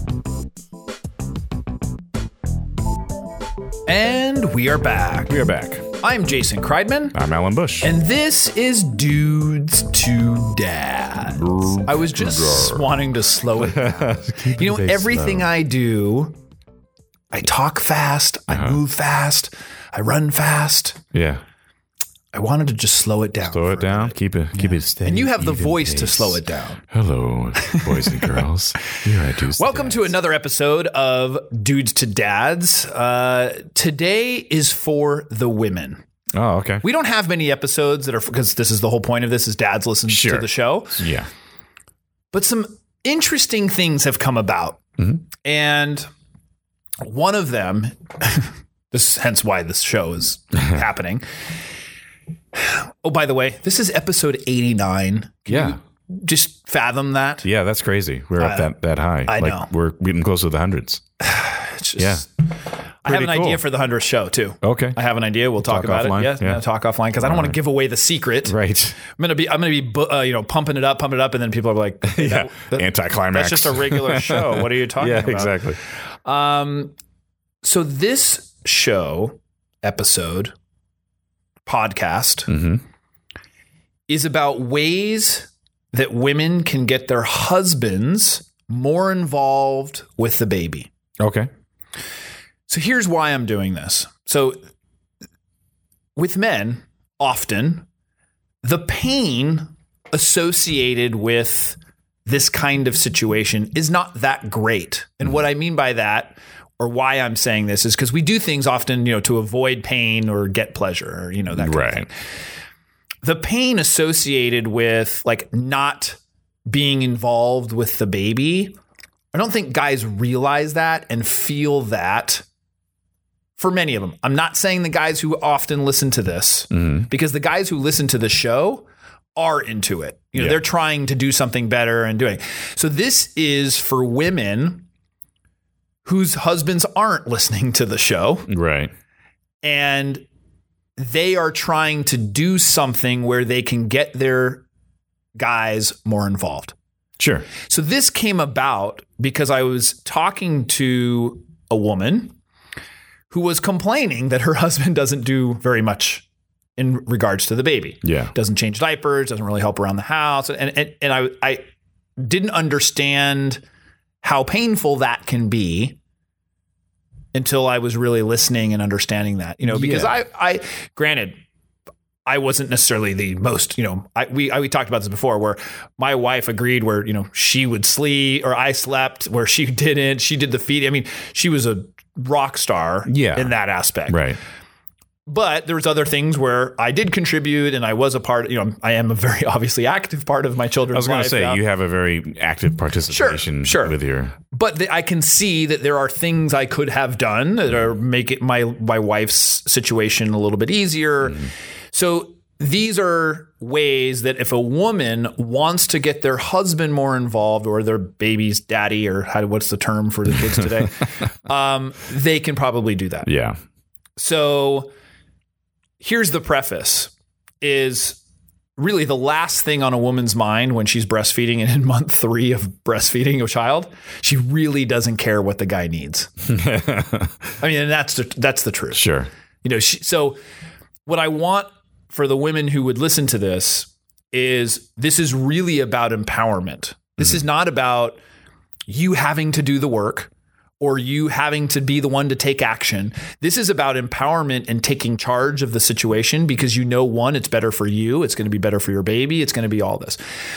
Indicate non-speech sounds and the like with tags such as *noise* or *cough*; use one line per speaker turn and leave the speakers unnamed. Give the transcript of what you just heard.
And we are back.
We are back.
I'm Jason Kreidman.
I'm Alan Bush.
And this is Dudes to Dads. I was just wanting to slow it down. *laughs* you know, everything I do, I talk fast, I move fast, I run fast.
yeah.
I wanted to just slow it down.
Slow it down. Keep it keep it steady.
And you have the voice to slow it down.
Hello, boys and girls. *laughs* Here I do.
Welcome to another episode of Dudes to Dads. Uh, today is for the women.
Oh, okay.
We don't have many episodes that are because this is the whole point of this is dads listen to the show.
yeah.
but some interesting things have come about. And one of them, *laughs* this hence why this show is *laughs* happening. Oh, by the way, this is episode 89. Can
Yeah.
just fathom that?
Yeah, that's crazy. We're up that that high.
I
like
know.
we're getting close to the hundreds. *sighs*
It's just-
Yeah.
I have an
Pretty
idea for the 100th show, too.
Okay.
I have an idea. We'll talk,
Talk
about
offline?
it. Yeah,
Yeah.
talk offline because I don't want to give away the secret.
right.
I'm gonna be, I'm gonna be, bu- uh, you know, pumping it up, pumping it up, and then people are like, *laughs*
Yeah.
that- that-
Anticlimax.
that's just a regular show. What are you *laughs* talking
yeah,
about?
exactly.
Um, so this show episode podcast
Mhm.
is about ways that women can get their husbands more involved with the baby.
Okay.
So here's why I'm doing this. So with men, often the pain associated with this kind of situation is not that great. And what I mean by that or why I'm saying this is because we do things often, you know, to avoid pain or get pleasure or, you know, that kind of
Right.
thing. The pain associated with like not being involved with the baby, I don't think guys realize that and feel that for many of them. I'm not saying the guys who often listen to this, mm-hmm. because the guys who listen to the show are into it. You know,
Yeah.
they're trying to do something better and doing. So this is for women whose husbands aren't listening to the show
Right.
and they are trying to do something where they can get their guys more involved.
Sure.
So this came about because I was talking to a woman who was complaining that her *laughs* husband doesn't do very much in regards to the baby.
Yeah.
Doesn't change diapers, doesn't really help around the house. And and, and I I didn't understand how painful that can be until I was really listening and understanding that. You know, because
Yeah.
I I granted I wasn't necessarily the most, you know, I, we I, we talked about this before, where my wife agreed where you know she would sleep or I slept where she *laughs* didn't. She did the feeding. I mean, she was a rock star,
Yeah.
in that aspect.
Right.
But there was other things where I did contribute, and I was a part. You know, I am a very *laughs* obviously active part of my children's
I was going to say
yeah.
you have a very active participation
sure. sure.
with your
but the, I can see that there are things I could have done that are make it my my wife's situation a little bit easier. So these are ways that if a woman wants to get their husband more involved or their baby's daddy or how, what's the term for the kids today, *laughs* um, they can probably do that.
yeah.
So here's the preface is really the last thing on a woman's mind when she's breastfeeding and in *laughs* month 3 of breastfeeding a child, she really doesn't care what the guy needs. *laughs* I mean, and that's the, that's the truth.
Sure.
You know, she, so what I want for the women who would listen to this is this is really about empowerment. This mm-hmm. is not about you having to do the work or you having to be the one to take action. This is about empowerment and taking charge of the situation because you know one it's better for you, it's going to be better for your baby, it's going to be all this.